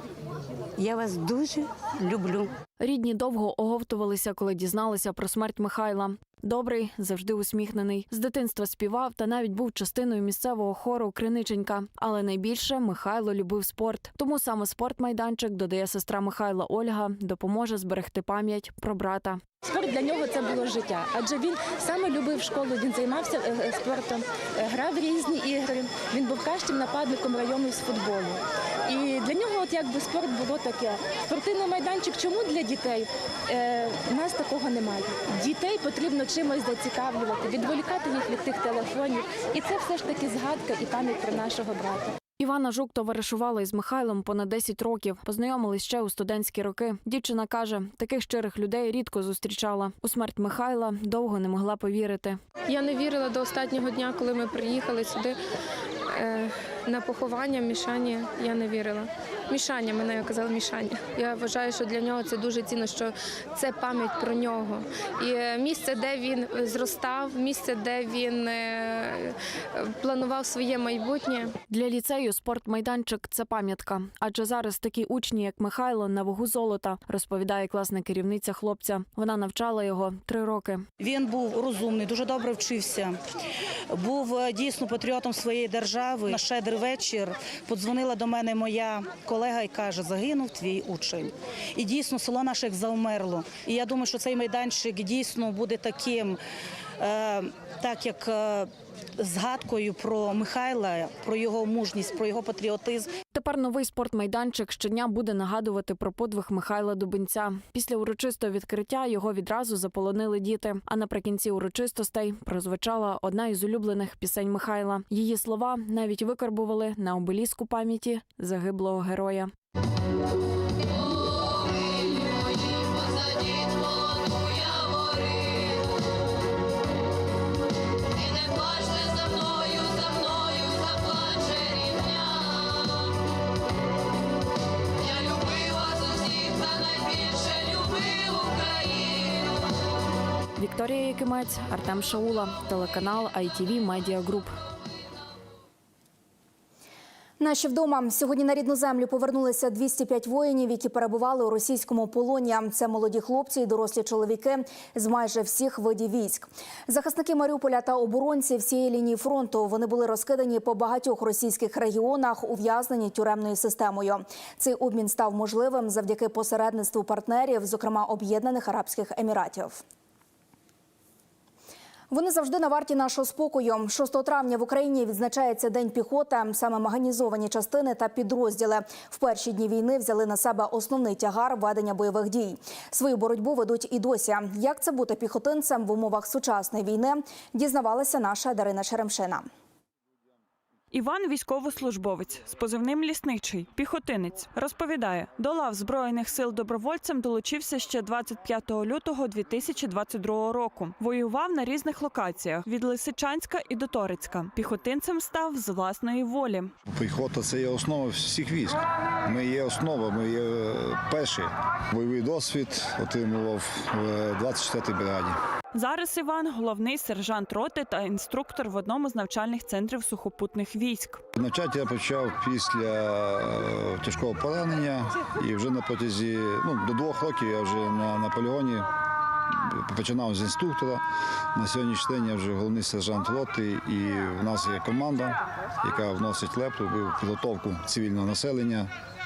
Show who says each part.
Speaker 1: Я вас дуже люблю.
Speaker 2: Рідні довго оговтувалися, коли дізналися про смерть Михайла. Добрий, завжди усміхнений. З дитинства співав та навіть був частиною місцевого хору Криниченька. Але найбільше Михайло любив спорт. Тому саме спортмайданчик, додає сестра Михайла Ольга, допоможе зберегти пам'ять про брата.
Speaker 3: Спорт для нього це було життя, адже він саме любив школу. Він займався е, е, спортом, е, грав в різні ігри. Він був кращим нападником району з футболу. І для нього, от якби спорт було таке. Спортивний майданчик. Чому для дітей? Е, у нас такого немає. Дітей потрібно чимось зацікавлювати, відволікати їх від тих телефонів. І це все ж таки згадка і пам'ять про нашого брата.
Speaker 2: Івана Жук товаришувала із Михайлом понад 10 років. Познайомились ще у студентські роки. Дівчина каже, таких щирих людей рідко зустрічала. У смерть Михайла довго не могла повірити.
Speaker 4: Я не вірила до останнього дня, коли ми приїхали сюди е, на поховання Мішані. Я не вірила. Мішаня, мене казали Мішаня. Я вважаю, що для нього це дуже цінно, що це пам'ять про нього. І е, місце, де він зростав, місце, де він е, планував своє майбутнє.
Speaker 2: Для ліцею спортмайданчик це пам'ятка. Адже зараз такі учні, як Михайло, на вагу золота, розповідає класна керівниця хлопця. Вона навчала його три роки.
Speaker 5: Він був розумний, дуже добре вчився. Був е, дійсно патріотом своєї держави. На вечір подзвонила до мене моя колега і каже: загинув твій учень. І дійсно село наше завмерло. І я думаю, що цей майданчик дійсно буде таким, е, так як. Згадкою про Михайла, про його мужність, про його патріотизм.
Speaker 2: Тепер новий спортмайданчик щодня буде нагадувати про подвиг Михайла Дубинця. Після урочистого відкриття його відразу заполонили діти. А наприкінці урочистостей прозвучала одна із улюблених пісень Михайла. Її слова навіть викарбували на обеліску пам'яті загиблого героя. Вікторія Якимець, Артем Шаула, телеканал ITV Media Group.
Speaker 6: Наші вдома сьогодні на рідну землю повернулися 205 воїнів, які перебували у російському полоні. Це молоді хлопці і дорослі чоловіки з майже всіх видів військ. Захисники Маріуполя та оборонці всієї лінії фронту вони були розкидані по багатьох російських регіонах, ув'язнені тюремною системою. Цей обмін став можливим завдяки посередництву партнерів, зокрема Об'єднаних Арабських Еміратів. Вони завжди на варті нашого спокою. 6 травня в Україні відзначається День піхоти. Саме механізовані частини та підрозділи в перші дні війни взяли на себе основний тягар ведення бойових дій. Свою боротьбу ведуть і досі. Як це бути піхотинцем в умовах сучасної війни? Дізнавалася наша Дарина Черемшина.
Speaker 7: Іван військовослужбовець з позивним лісничий, піхотинець. Розповідає, до лав збройних сил добровольцем долучився ще 25 лютого 2022 року. Воював на різних локаціях від Лисичанська і до Торецька. Піхотинцем став з власної волі.
Speaker 8: Піхота це є основа всіх військ. Ми є основа, ми є е, перші. Бойовий досвід отримував в 24-й бригаді.
Speaker 7: Зараз Іван головний сержант роти та інструктор в одному з навчальних центрів сухопутних військ.
Speaker 8: Навчати я почав після е, тяжкого поранення, і вже на протязі ну, до двох років я вже на, на полігоні починав з інструктора. На сьогоднішній день я вже головний сержант роти, і в нас є команда, яка вносить лепту в підготовку цивільного населення.